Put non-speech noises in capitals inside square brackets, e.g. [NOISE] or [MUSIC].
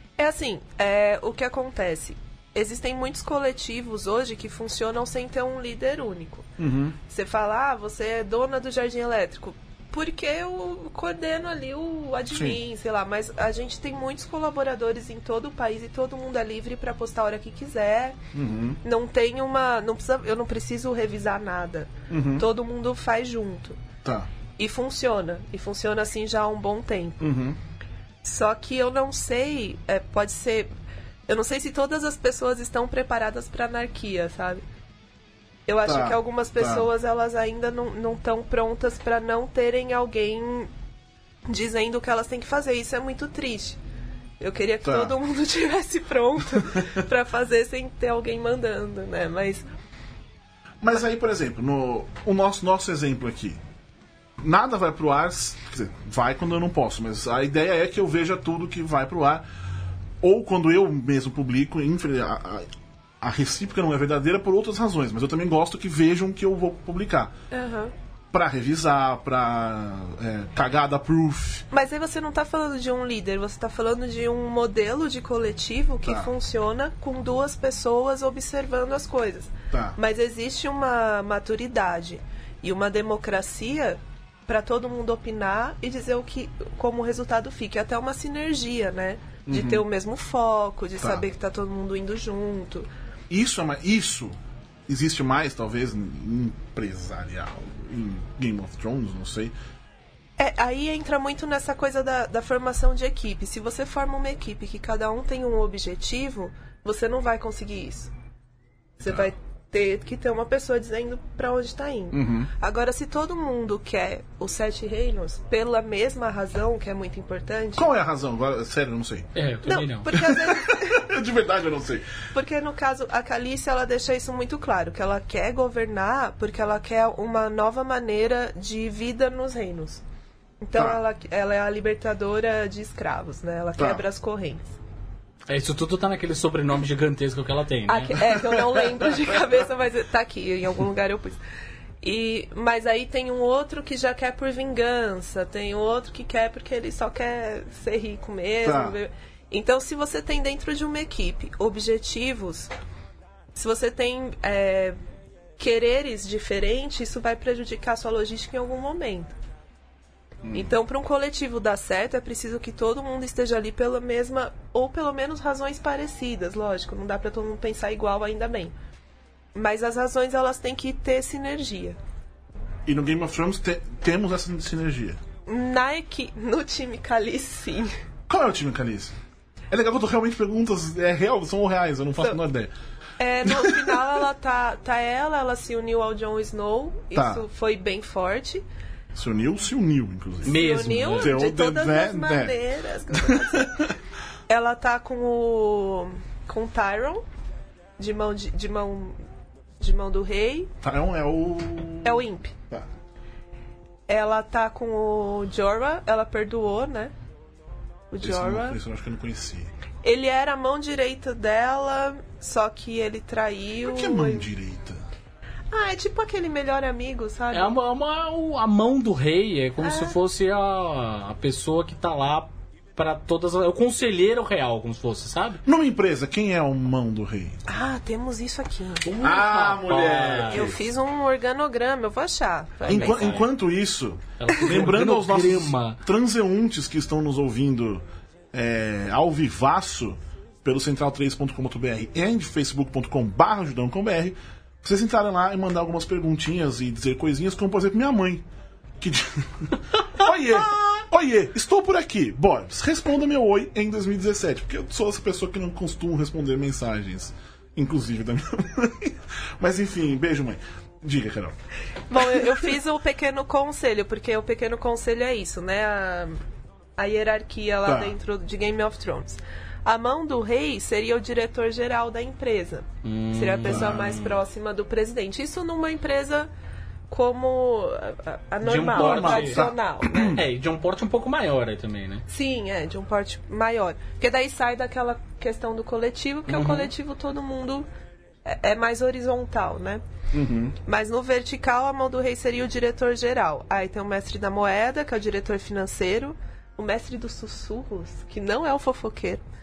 É assim, é, o que acontece? Existem muitos coletivos hoje que funcionam sem ter um líder único. Você fala, ah, você é dona do jardim elétrico. Porque eu coordeno ali o admin, sei lá, mas a gente tem muitos colaboradores em todo o país e todo mundo é livre para postar a hora que quiser. Não tem uma. Não precisa, eu não preciso revisar nada. Todo mundo faz junto. Tá. E funciona. E funciona assim já há um bom tempo. Só que eu não sei, é, pode ser. Eu não sei se todas as pessoas estão preparadas para anarquia, sabe? Eu acho Tá, que algumas tá. pessoas elas ainda não estão prontas para não terem alguém dizendo o que elas têm que fazer. Isso é muito triste. Eu queria que Tá. todo mundo [LAUGHS] tivesse pronto para fazer sem ter alguém mandando, né? Mas Mas aí, por exemplo, no o nosso, nosso exemplo aqui. Nada vai pro ar, s- quer dizer, vai quando eu não posso, mas a ideia é que eu veja tudo que vai pro ar. Ou quando eu mesmo publico, infra- a, a, a recíproca não é verdadeira por outras razões, mas eu também gosto que vejam que eu vou publicar. aham. Pra revisar, pra é, cagada proof. Mas aí você não tá falando de um líder, você tá falando de um modelo de coletivo que Tá. funciona com duas pessoas observando as coisas. Tá. Mas existe uma maturidade e uma democracia para todo mundo opinar e dizer o que como o resultado fica, até uma sinergia, né? De ter o mesmo foco, de Uhum. Tá. saber que tá todo mundo indo junto. Isso é uma, isso existe mais, talvez, em empresarial, em Game of Thrones, não sei. É, aí entra muito nessa coisa da, da formação de equipe. Se você forma uma equipe que cada um tem um objetivo, você não vai conseguir isso. Você vai ter que ter uma pessoa dizendo pra onde está indo. Agora, se todo mundo quer os sete reinos pela mesma razão, que é muito importante. Qual é a razão? Agora, sério, eu não sei. [LAUGHS] É, eu também não. Não, porque [LAUGHS] às vezes. De verdade, eu não sei. Porque no caso, a Calice, ela deixa isso muito claro, que ela quer governar porque ela quer uma nova maneira de vida nos reinos. Então Tá. ela, ela é a libertadora de escravos, né? Ela Tá. quebra as correntes. É, isso tudo tá naquele sobrenome gigantesco que ela tem, né? Ah, que- é, que eu não lembro de [LAUGHS] cabeça, mas tá aqui, em algum lugar eu pus. E, mas aí tem um outro que já quer por vingança, tem outro que quer porque ele só quer ser rico mesmo. Tá. Então, se você tem dentro de uma equipe objetivos, se você tem é, quereres diferentes, isso vai prejudicar a sua logística em algum momento. Então, para um coletivo dar certo, é preciso que todo mundo esteja ali pela mesma, ou pelo menos razões parecidas, lógico. Não dá para todo mundo pensar igual, ainda bem. Mas as razões, elas têm que ter sinergia. E no Game of Thrones te- temos essa sinergia. Na equi... [LAUGHS] No time Cali, sim. Qual é o time Calice? É legal quando realmente perguntas é real, são reais, eu não faço a menor ideia. É, no final, ela tá, tá ela, ela se uniu ao Jon Snow. Tá. Isso foi bem forte. Se uniu, se uniu, inclusive. Mesmo. Se uniu né? Teu de todas dedé, as né? maneiras. como eu posso dizer. Ela tá com o. com o Tyron, de mão de, de mão. de mão do rei. Tyrion é o. É o Imp. Tá. Ela tá com o Jorah, ela perdoou, né? O Esse eu, Jorah. não, esse eu acho que eu não conhecia. Ele era a mão direita dela, só que ele traiu. Por que mão direita? Ah, é tipo aquele melhor amigo, sabe? É uma, uma- o- a mão do rei, é como se fosse a, a pessoa que tá lá pra todas. as- é O conselheiro real, como se fosse, sabe? Numa empresa, quem é o mão do rei? Ah, temos isso aqui. Ah, Rapaz. mulher. Eu fiz um organograma, eu vou achar. Vai ver. Enqua- enquanto isso, Ela fez lembrando um aos nossos organograma. transeuntes que estão nos ouvindo é, ao vivaço pelo central3.com.br e facebook.com.br, judão.com.br, vocês entrarem lá e mandar algumas perguntinhas e dizer coisinhas, como por exemplo minha mãe. Que di- [LAUGHS] oiê, oiê, estou por aqui. Bora, responda meu oi em 2017, porque eu sou essa pessoa que não costumo responder mensagens, inclusive da minha [LAUGHS] mãe. Mas enfim, beijo, mãe. Diga, Carol. Bom, eu, eu fiz o pequeno conselho, porque o pequeno conselho é isso, né? A, a hierarquia lá Tá. dentro de Game of Thrones. A mão do rei seria o diretor-geral da empresa. seria a pessoa mais próxima do presidente. Isso numa empresa como a- a, a um normal, a porte- tradicional, né? É, e de um porte um pouco maior aí também, né? Sim, é, de um porte maior. Porque daí sai daquela questão do coletivo, porque o coletivo todo mundo é, é mais horizontal, né? Mas no vertical, a mão do rei seria o diretor geral. Aí tem o mestre da moeda, que é o diretor financeiro. O mestre dos sussurros, que não é o fofoqueiro,